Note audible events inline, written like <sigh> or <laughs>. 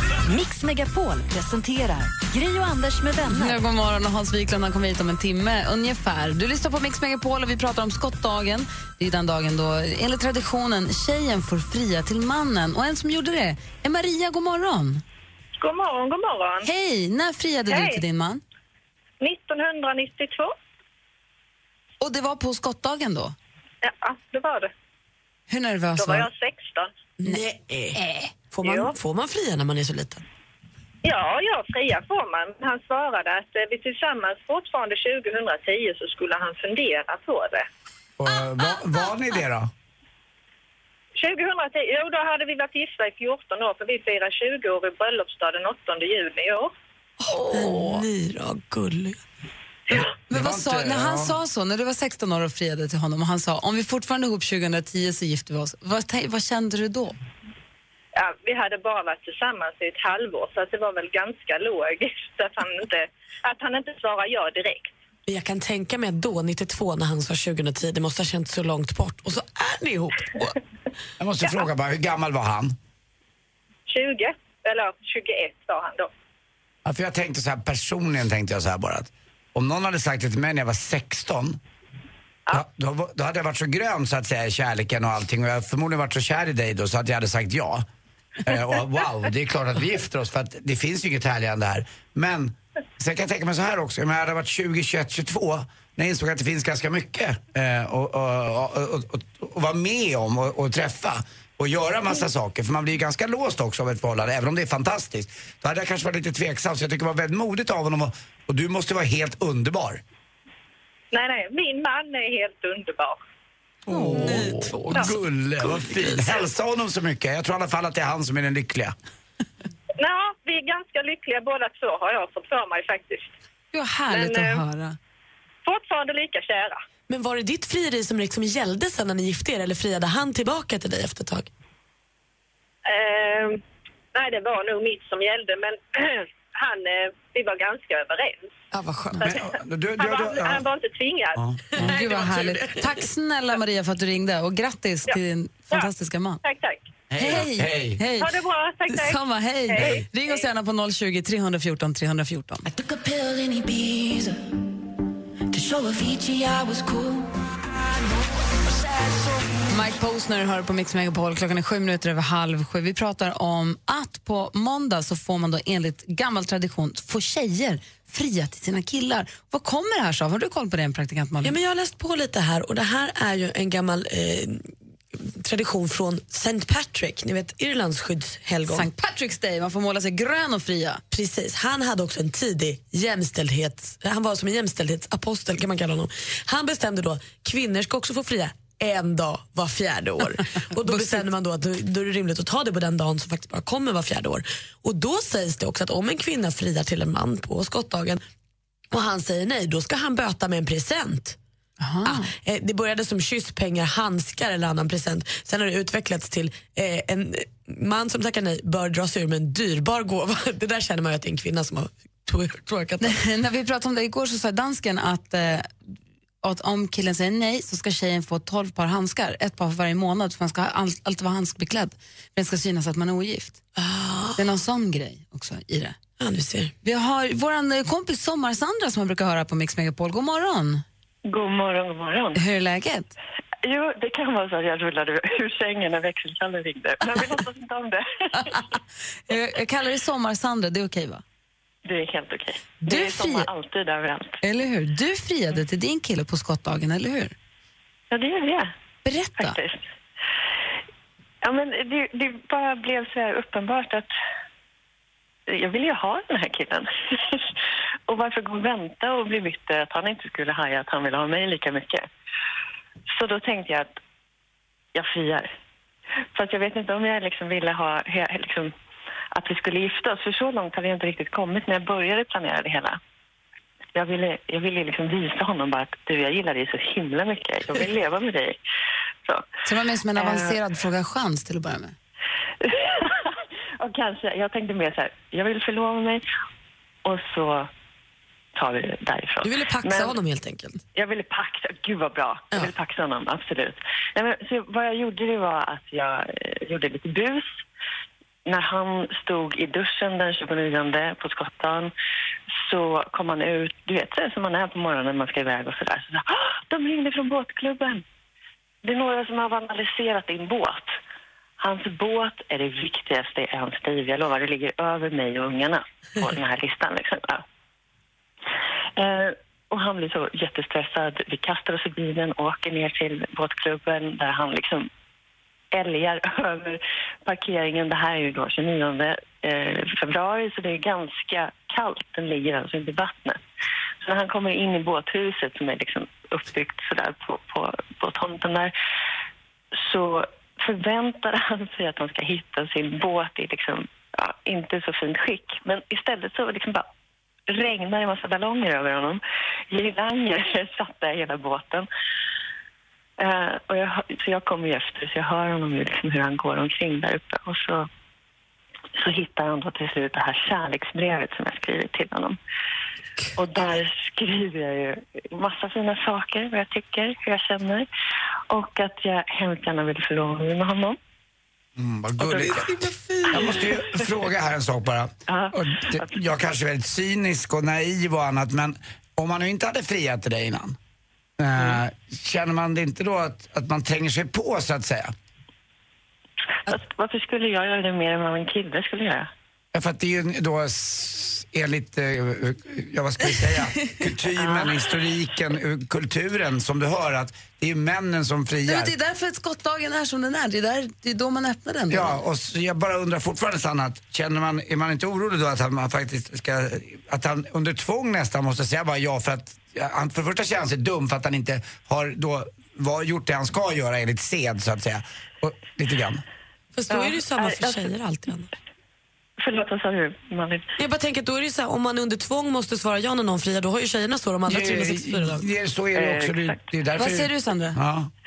Mix Megapol presenterar Gri och Anders med vänner. Ja, god morgon. Och Hans Wiklund han kommer hit om en timme ungefär. Du lyssnar på Mix Megapol och vi pratar om skottdagen. Det är den dagen då, enligt traditionen, tjejen får fria till mannen. Och en som gjorde det är Maria. God morgon. God morgon, god morgon. Hej! När friade du Hej. till din man? 1992? Och det var på skottdagen då? Ja, ah, det var det. Hur nervös Då var var du? jag 16. Får man, Ja. får man fria när man är så liten? Ja, ja, fria får man. Han svarade att eh, vi tillsammans fortfarande 2010 så skulle han fundera på det. Och, eh, var, var ni det då? 2010, jo då hade vi varit gifta i 14 år för vi firar 20 år i bröllopsdag den 8 juni i år. Ni då, gulliga. Men Det var vad sa, inte- när han ja. sa så, när du var 16 år och friade till honom och han sa om vi fortfarande är ihop 2010 så gifter vi oss. Vad, tän- vad kände du då? Ja, vi hade bara varit tillsammans i ett halvår så att det var väl ganska logiskt att han inte, att han inte svarade ja direkt. Jag kan tänka mig att då, 92, när han sa 2010, det måste ha känts så långt bort. Och så är ni ihop. Och- Jag måste fråga bara, hur gammal var han? 20, eller 21 sa han då. Ja, för jag tänkte så här, personligen tänkte jag så här bara att om någon hade sagt det till mig när jag var 16 ja. då, var- då hade jag varit så grön så att säga i kärleken och allting och jag hade förmodligen varit så kär i dig då så att jag hade sagt ja. Eh, och wow, det är klart att vi gifter oss för att det finns ju inget härligare än det här. Men sen kan jag tänka mig så här också, om jag hade varit 20, 21, 22 när jag insåg att det finns ganska mycket eh, och, och, och, och, och, och vara med om och, och träffa och göra massa saker, för man blir ju ganska låst också av ett förhållande, även om det är fantastiskt. Då hade jag kanske varit lite tveksam, så jag tycker det var väldigt modigt av honom och, och du måste vara helt underbar. Nej, nej, min man är helt underbar. Åh, oh, gulle, vad fint. Hälsa honom så mycket. Jag tror i alla fall att det är han som är den lyckliga. Ja, vi är ganska lyckliga båda två har jag fått för mig faktiskt. Det var härligt Men, eh, att höra. Fortfarande lika kära. Men var det ditt frieri som liksom gällde sen när ni gifte er eller friade han tillbaka till dig efter ett tag? Ehm, nej, det var nog mitt som gällde men <clears throat> han, eh, vi var ganska överens. Ja, vad skönt. Men, ja, du, du, du, Han var, ja. han var inte tvingad. Gud vad härligt. Tack snälla Maria för att du ringde och grattis till din fantastiska man. Tack, tack. Hej! Hej. Hej. Ha det bra, tack, tack. Detsamma, hej. Ring oss gärna på 020 314 314. Mike Posner hör på Mix Megapol. Klockan är sju minuter över halv sju. Vi pratar om att på måndag så får man då enligt gammal tradition få tjejer fria till sina killar. Vad kommer det här sig av? Har du koll på det, en praktikant Malin? Ja, men jag har läst på lite här och det här är ju en gammal eh, tradition från St. Patrick, ni vet Irlands skyddshelgon. St. Patrick's Day, man får måla sig grön och fria. Precis, han hade också en tidig jämställdhets... Han var som en jämställdhetsapostel kan man kalla honom. Han bestämde då kvinnor ska också få fria en dag var fjärde år. Och då bestämde man då att då då är det rimligt att ta det på den dagen som faktiskt bara kommer var fjärde år. Och då sägs det också att om en kvinna friar till en man på skottdagen och han säger nej, då ska han böta med en present. Ah, eh, det började som kysspengar, handskar eller annan present. Sen har det utvecklats till eh, en man som tackar nej bör dra sig ur med en dyrbar gåva. <laughs> Det där känner man ju att det är en kvinna som har twer- twerkat. <laughs> det. Ah, När vi pratade om det igår så sa dansken att, eh, att om killen säger nej så ska tjejen få 12 par handskar, ett par för varje månad för man ska all, alltid vara handskbeklädd. För den ska synas att man är ogift. Det är någon sån grej också i det. Ja, du ser. Vi har vår kompis Sommar-Sandra som man brukar höra på Mix Megapol. God morgon! God morgon, god morgon. Hur är läget? <laughs> Jo, det kan vara så att jag rullade ur sängen när växelkallen ringde. Men vi låtsas inte om det. Eh, Jag kallar dig Sommar-Sandra, det är okej va? Det är helt okej. Du Det är sommar fri- alltid överallt. Eller hur? Du friade till din kille på skottdagen, eller hur? Ja, det är det Berätta! faktiskt. Ja, men det, det bara blev så här uppenbart att jag ville ju ha den här killen. <laughs> och varför gå och vänta och bli bitter att han inte skulle haja att han ville ha mig lika mycket? Så då tänkte jag att jag friar. Fast jag vet inte om jag liksom ville ha, he- liksom, att vi skulle gifta oss, för så långt hade jag inte riktigt kommit när jag började planera det hela. Jag ville, jag ville liksom visa honom bara att du, jag gillar dig så himla mycket. Jag vill leva med dig. Så. Så det var mer som en Eh, avancerad fråga chans till att börja med. <laughs> och kanske, jag tänkte mer så här, jag vill förlova mig och så tar vi det därifrån. Du ville paxa Men- honom helt enkelt. Jag ville paxa, gud vad bra. Jag ville paxa honom, absolut. Nej, men, så vad jag gjorde det var att jag eh, gjorde lite bus. När han stod i duschen den 29 på Skottdagen så kom han ut, du vet så här som man är på morgonen när man ska iväg och sådär. Så, där. så "Ah, de ringde från båtklubben. Det är några som har vandaliserat din båt. Hans båt är det viktigaste i hans liv. Jag lovar, det ligger över mig och ungarna på den här listan. Liksom. Ja. Eh, och han blir så jättestressad. Vi kastar oss i bilen och åker ner till båtklubben där han liksom älgar <laughs> över parkeringen. Det här är ju då 29 eh, februari, så det är ganska kallt. Den ligger alltså inte i vattnet. Så när han kommer in i båthuset som är liksom uppbyggt sådär på, på, på tomten där så förväntar han sig att han ska hitta sin båt i liksom, ja, inte så fint skick. Men istället så liksom bara regnar det en massa ballonger över honom. Girlanger <laughs> satta i hela båten. Eh, och jag, hör- så jag kommer ju efter, så jag hör honom ju liksom hur han går omkring där uppe. Och så, så hittar han då till slut det här kärleksbrevet som jag skrivit till honom. Och där skriver jag ju massa fina saker, vad jag tycker, hur jag känner. Och att jag hemskt gärna vill förlova mig med honom. Mm, Alltså, vad gulligt. Jag måste ju fråga här en sak bara. Och det- Jag kanske är väldigt cynisk och naiv och annat, men om man nu inte hade friat till dig innan, eh, Mm. känner man det inte då att, att man tränger sig på så att säga? Fast Varför skulle jag göra det mer än vad en kille skulle göra? Ja, för att det är ju då s- enligt, eh, ja vad ska <laughs> vi säga, kutymen, historiken, eh, kulturen som du hör att det är ju männen som Nej, friar. men det är därför skottdagen är som den är. Det är, där, det är då man öppnar den. Ja, och så jag bara undrar fortfarande Sanna, att känner man, är man inte orolig då att han man faktiskt ska, att han under tvång nästan måste säga bara ja för att, ja, han för det första känner han sig dum för att han inte har då var, gjort det han ska göra enligt sed så att säga. Och, lite grann. Fast då Ja. är det ju samma Nej, för alltså- tjejer alltid. Anna. Förlåt, vad sa du, Malin? Jag bara tänker att då är det ju så här, om man under tvång måste svara ja när någon friar, då har ju tjejerna så de andra 364 dagarna. Det, så är det också. Det, det är därför, Vad säger du, Sandra? Ja.